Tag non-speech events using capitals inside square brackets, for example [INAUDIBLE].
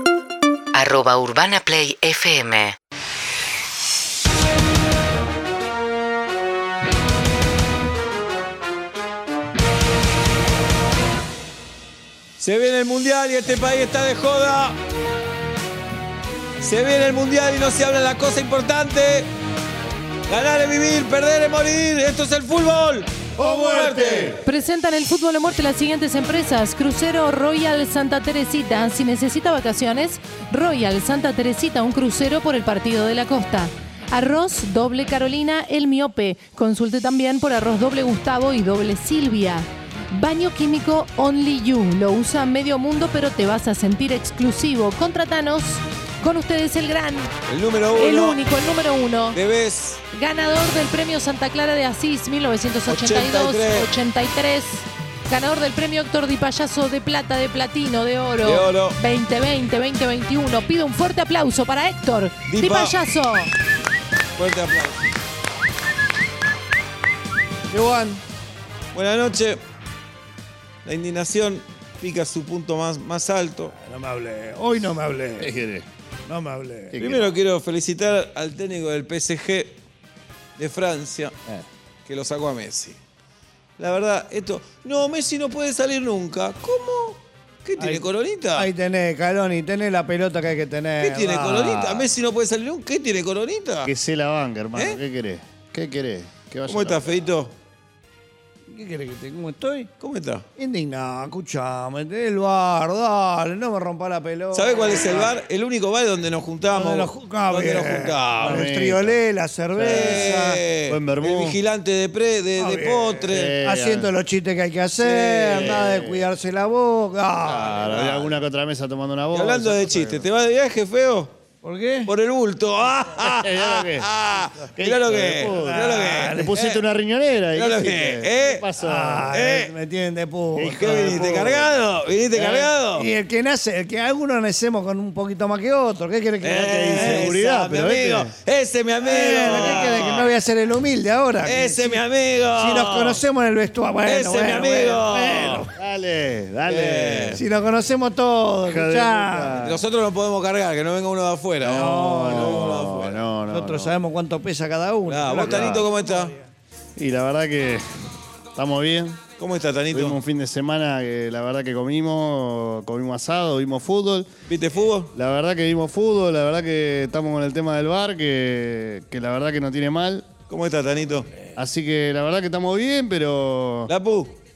arroba urbanaplayfm Se viene el mundial y este país está de joda. Se viene el mundial y no se habla de la cosa importante. Ganar es vivir, perder es morir. Esto es el fútbol. ¡O muerte! Presentan el fútbol a muerte las siguientes empresas. Crucero Royal Santa Teresita. Si necesita vacaciones, Royal Santa Teresita, un crucero por el partido de la costa. Arroz doble Carolina, el miope. Consulte también por arroz doble Gustavo y doble Silvia. Baño químico Only You. Lo usa medio mundo, pero te vas a sentir exclusivo. Contratanos. Con ustedes el gran, El número uno. el único, el número uno. Debes Ganador del premio Santa Clara de Asís 1982-83. Ganador del premio Héctor Di Payaso de Plata, de Platino, de Oro. De oro. 2020-2021. Pido un fuerte aplauso para Héctor Di Di, Pa- Payaso. Fuerte aplauso. Buenas noches. La indignación pica su punto más, más alto. No me hablé, hoy no me ¿Qué hablé, querés? no me hablé. Primero quiero felicitar al técnico del PSG de Francia Eh. que lo sacó a Messi. La verdad, esto. No, Messi no puede salir nunca. ¿Cómo? ¿Qué tiene Ahí- coronita? Ahí tenés, Caloni, tenés la pelota que hay que tener. ¿Qué tiene va. coronita? Messi no puede salir nunca. ¿Qué tiene coronita? Que se la banca, hermano. ¿Eh? ¿Qué querés? ¿Qué querés? Que vaya ¿Cómo a está, la- Feito? ¿Qué querés que te- ¿Cómo estoy? ¿Cómo está? Indignado, escuchame, tenés el bar, dale, no me rompa la pelota. ¿Sabe cuál es el bar? El único bar donde nos juntamos. Donde nos, ju- ah, Donde nos bien. juntamos. Con El Bonito. triolé, la cerveza, Eh, buen vermú. El vigilante de, pre, de, Ah, de bien. postre. Eh, haciendo los chistes que hay que hacer, Sí. nada de cuidarse la boca. Claro, hay alguna que otra mesa tomando una Y voz. hablando de chistes, ¿te vas de viaje, feo? ¿Por qué? Por el [LAUGHS] bulto. [LAUGHS] ¡Ah! Mirá lo que [LAUGHS] es. ¡Ah! Mirá lo que es. Mirá lo que es. Ah, Le pusiste una riñonera. ¿y mirá lo qué que- hiciste? eh. ¿Qué pasó? Ah, Eh. me tienen de puta. ¿Qué viniste cargado? ¿Viniste cargado? Y el que nace, el que algunos nacemos con un poquito más que otro, ¿qué querés que Eh, que- inseguridad, esa, mi pero vete. amigo. Ese mi amigo. Bueno, ¿qué querés? Que no voy a ser el humilde ahora. Que Ese si- mi amigo. Si nos conocemos en el vestuario. Bueno, Ese bueno, mi amigo. bueno, bueno. Dale, dale. Eh. Si nos conocemos todos, Hija de escuchá. Nosotros no podemos cargar, que no venga uno de afuera. No, ¿eh? venga uno de no, afuera. no, no. Nosotros no. sabemos cuánto pesa cada uno. Ah, Claro. ¿Vos, Tanito, cómo está? Y la verdad que estamos bien. ¿Cómo está, Tuvimos Tanito? un fin de semana que la verdad que comimos, comimos asado, vimos fútbol. ¿Viste fútbol? La verdad que vimos fútbol, la verdad que estamos con el tema del bar, que, que la verdad que no tiene mal. ¿Cómo está, Tanito? Así que la verdad que estamos bien, pero. La, ¿La pu?